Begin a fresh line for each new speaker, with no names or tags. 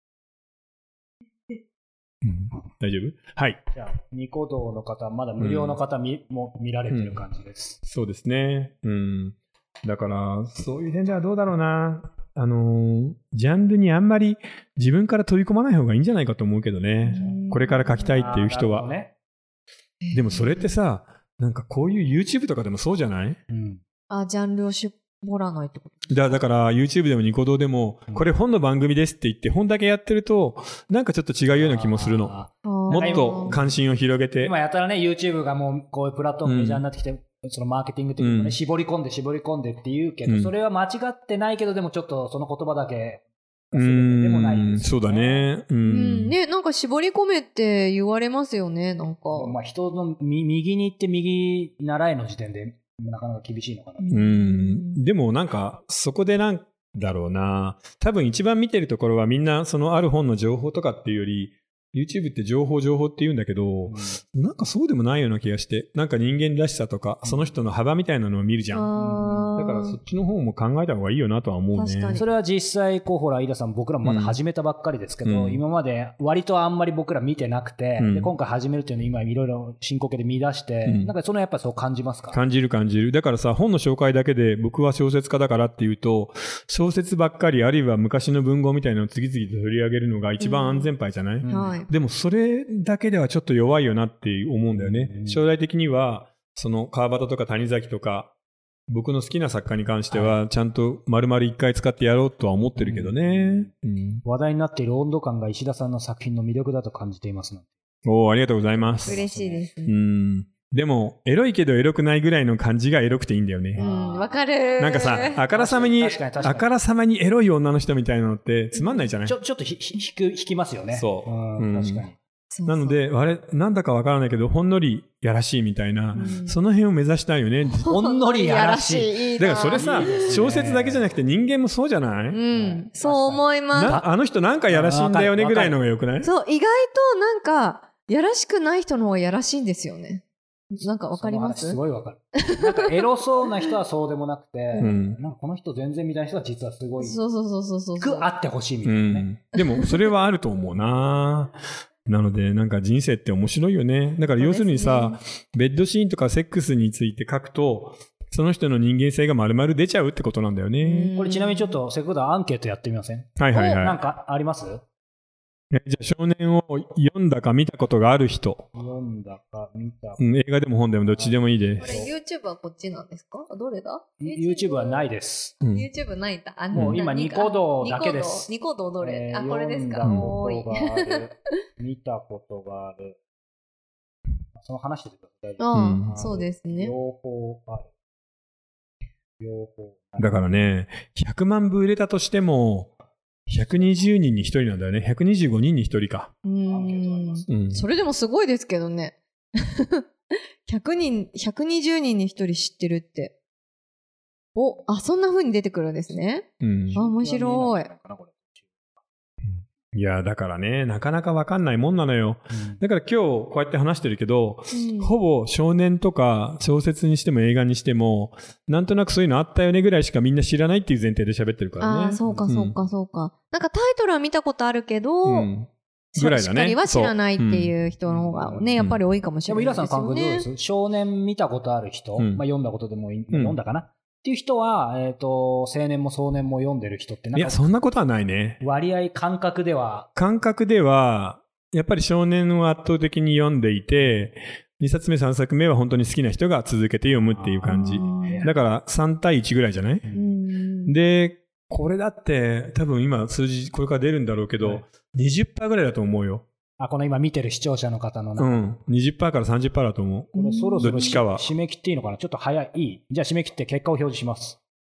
うん大丈夫はい。
じゃあ、ニコ動の方、まだ無料の方み、も見られてる感じです。
そうですね。うん。だから、そういう点ではどうだろうな。あのージャンルにあんまり自分から飛び込まない方がいいんじゃないかと思うけどね。これから書きたいっていう人
あー
は。
なる
でもそれってさ、なんかこういう YouTube とかでもそうじゃない
ほどね。
あ、ジャンルを絞らないってこと
だだから YouTube でもニコ動でも
う、ん
これ本の番組ですって言って本だけやってると、なんかちょっと違
うん。
うような気もするの。
あ
あー
もっと関心を広げ
ー。
て
今。やたらね、YouTube がもうこういうプラットフォームメジャーになってきて、そのマーケティングというかね、
うん
絞り込んで絞り込んでって言うけ
う
ど、
ん
それは間違ってないけど、でもちょっとその言葉だけ、
う
全てでもない
ん、
です
そ
よ
うだ。ね。う
うんん。。ね、なんか絞り込めって言われますよね、なんか。
まあ人のみ右に行って右習いの時点で、なかなか厳しいのかな。
う
うん
ん。でもなんか、そこでなんだろうな。多分一番見てるところはみんなそのある本の情報とかっていうより、YouTube って情報情報って言うんだけど、なんかそうでもないような気がして、なんか人間らしさとか、その人の幅みたいなのを見るじゃん。
あー
だからそっちの方も考えた方がいいよなとは思うね。
確かに
それは実際、こうほら、飯田さん、僕らもまだ始めたばっかりですけど、
うん
今まで割とあんまり僕ら見てなくて、
うん
で今回始めるっていうのを今、いろいろ進行形で見出して、
うん
なんかそのやっぱそう感じますか、
感じる感じる。だからさ、本の紹介だけで僕は小説家だからっていうと、小説ばっかりあるいは昔の文豪みたいなのを次々と取り上げるのが一番安全牌じゃない、
うん
はい。
でもそれだけではちょっと弱いよなって思うんだよね。
うん
将来的には、その川端とか谷崎とか、僕の好きな作家に関しては、ちゃんと丸々一回使ってやろうとは思ってるけどね。うん
話題になっている温度感が石田さんの作品の魅力だと感じていますので
おーありがとうございます。
嬉しいです
う。ん。でも、エロいけどエロくないぐらいの感じがエロくていいんだよね。
うん、わかる。
なんかさ、あからさまに、
確かに確か
あ
に
からさまにエロい女の人みたいなのってつまんないじゃない
ちょちょっとひひ引く引きますよね。
そう
うん
うん
確かに。
そうそう
なの、で、あれ、なんだかわからないけど、ほんのりやらしいみたいな
う、ん
その辺を目指したいよね。
ほんのりやらしい。
いいな
だからそれさ
いいです、ね
小説だけじゃなくて人間もそうじゃな
う
い
ん、そう思います。
なあの人なんかやらしいんだよね
わか
ぐ
る
らいのがよく ない
そう、意外となんか、やらしくない人の方がやらしいんですよね。なんかわかります
その話すごいわかる。なんかエロそうな人はそうでもなくて、
うん
なんかこの人全然みたいな人は実はすごい、
そうそうそうそうそう。
くあってほしいみた
う
いなね。
ん。でも、それはあると思うななので、なんか人生って面白いよね。だから要するに
そう
さ、
で
ベッドシーンとかセックスについて書くと、その人の人間性が丸々出ちゃうってことなんだよね。
これちなみにちょっ
と、
とせっかくだからアンケートやってみません、
はいはい
な
は
んかあります
い。えじゃあ少年を読んだか見たことがある人。
読んだか見た
うん映画でも本でもどっちでもいいで
こ
す。
れ YouTube はこっちなんですかどれだ
YouTube はないです。
うん
YouTube ないんだ。あ
もう今
何か
ニコ動だけです
ニコ動ニコ動どれ、
えー
あ、これですか
読んだ
多い
こと。がある。 見たことがある。その話しててください。大丈
あ
う
あ、
ん
そうです
夫
ね。
両方ある。両方ある。
だからね、100万部売れたとしても、120人に1人なんだよね。125人に1人か。
う
アンケートがあり
ん
ま。す
うん。
それでもすごいですけどね。100人、120人に1人知ってるって。お、あ、そんな風に出てくるんですね。
うん
あ面白い
いや、だからね、なかなかわかんないもんなのよ。だから今日こうやって話してるけど、
うん
ほぼ少年とか小説にしても映画にしても、なんとなくそういうのあったよねぐらいしかみんな知らないっていう前提で喋ってるからね。
ああ、そうか、
うん
そうか、そうか。なんかタイトルは見たことあるけど、
うん。
し
ぐらいだね
しっかりは知らないっていう人の方がね、
うん
やっぱり多いかもし
で
れ
も、
な
イ
い
ラ
で
さん
す
感
よ
覚どうで
ね。
す少年見たことある人、
うん
まあ読んだことでもいい、
ん
読んだかなっていう人は、えっ、と、青年も少年も読んでる人って、ないん
や、
か
そんなことはないね。
割合感覚では、
感覚では、やっぱり少年を圧倒的に読んでいて、2冊目、3作目は本当に好きな人が続けて読むっていう感じ
あ。ー
だから3対1ぐらいじゃない
うん
で、これだって、多分今数字これから出るんだろうけど、
はい
20%ぐらいだと思うよ。
あ、この今見てる視聴者の方の
う
中、
ん。20%から30%だと思う。
これそろそ
ど
ろ
っちかは
し締め切っていいのかなちょっと早い。いい。じゃあ締め切って結果を表示します。